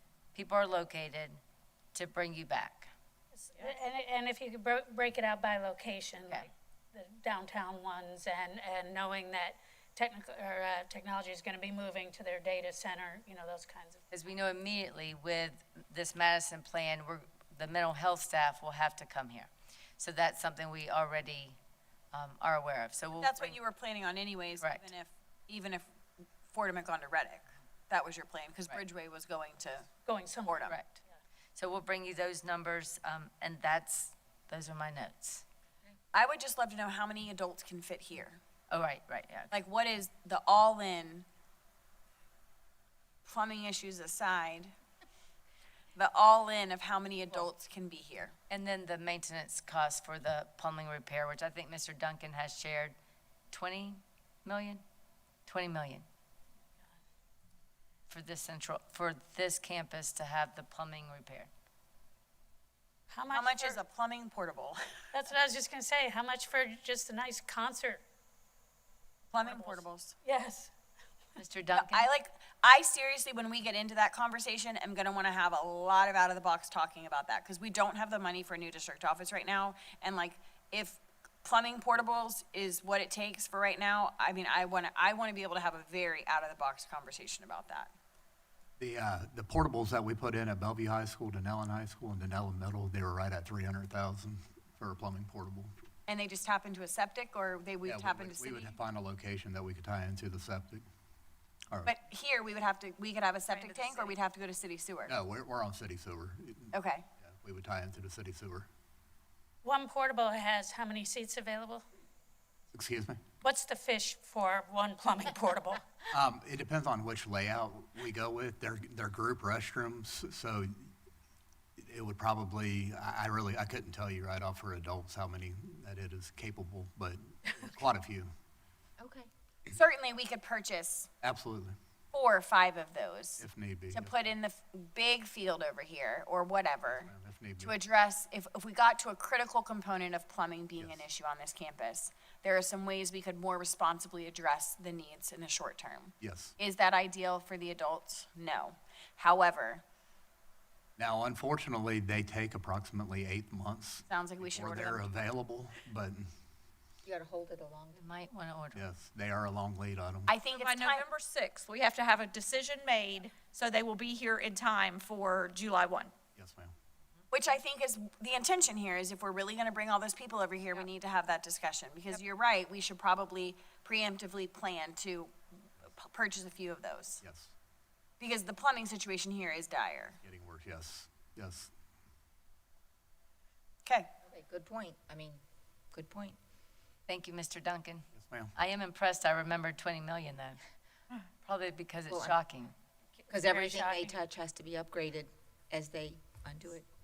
people are located to bring you back. And, and if you could bro- break it out by location, Okay. like the downtown ones, and, and knowing that technical, or, uh, technology is gonna be moving to their data center, you know, those kinds of, As we know immediately with this Madison plan, we're, the mental health staff will have to come here. So that's something we already um, are aware of, so we'll. That's what you were planning on anyways, Correct. even if, even if Fordham had gone to Reddick. That was your plan, because Right. Bridgeway was going to going somewhere. Fordham. Correct. So we'll bring you those numbers, um, and that's, those are my notes. I would just love to know how many adults can fit here. Oh, right, right, yeah. Like, what is the all-in, plumbing issues aside, the all-in of how many adults can be here? And then the maintenance cost for the plumbing repair, which I think Mr. Duncan has shared, 20 million? 20 million. For this central, for this campus to have the plumbing repaired. How much for- is a plumbing portable? That's what I was just gonna say, how much for just a nice concert? Plumbing portables. Yes. Mr. Duncan? I like, I seriously, when we get into that conversation, am gonna wanna have a lot of out of the box talking about that, cause we don't have the money for a new district office right now, and like, if plumbing portables is what it takes for right now, I mean, I wanna, I wanna be able to have a very out of the box conversation about that. The, uh, the portables that we put in at Bellevue High School, Denellen High School, and Denellen Middle, they were right at three hundred thousand for a plumbing portable. And they just tap into a septic, or they would Yeah, we tap would- into We city? would find a location that we could tie into the septic. Or, But here, we would have to, we could have a septic the tank, or city. we'd have to go to city sewer? no, we're, we're on city sewer. It- Okay, yeah, We would tie into the city sewer. One portable has how many seats available? Excuse me? What's the fish for one plumbing portable? Um, it depends on which layout we go with. They're, they're group restrooms, so it would probably, I, I really, I couldn't tell you right off for adults how many that it is capable, but quite a few. certainly, we could purchase Absolutely, four or five of those. if need be. to put in the f- big field over here or whatever If need to be. address, if, if we got to a critical component of plumbing being an issue on this campus, there are some ways we could more responsibly address the needs in the short term. Yes. Is that ideal for the adults? No. However, Now, unfortunately, they take approximately eight months. Sounds like we should order Before them. they're available, but You gotta hold it a long You Might want to order. yes, they are a long lead item. I think By it's time, November 6th, we have to have a decision made, so they will be here in time for July 1. Yes, ma'am. which I think is, the intention here is if we're really gonna bring all those people over here, we need to have that discussion. Because you're right, we should probably preemptively plan to p- purchase a few of those. Yes, Because the plumbing situation here is dire. getting worse, yes, yes. Okay. Okay, good point. I mean, good point. Thank you, Mr. Duncan. Yes, ma'am. I am impressed I remembered 20 million though. Probably because it's shocking. Because everything they touch has to be upgraded as they undo it.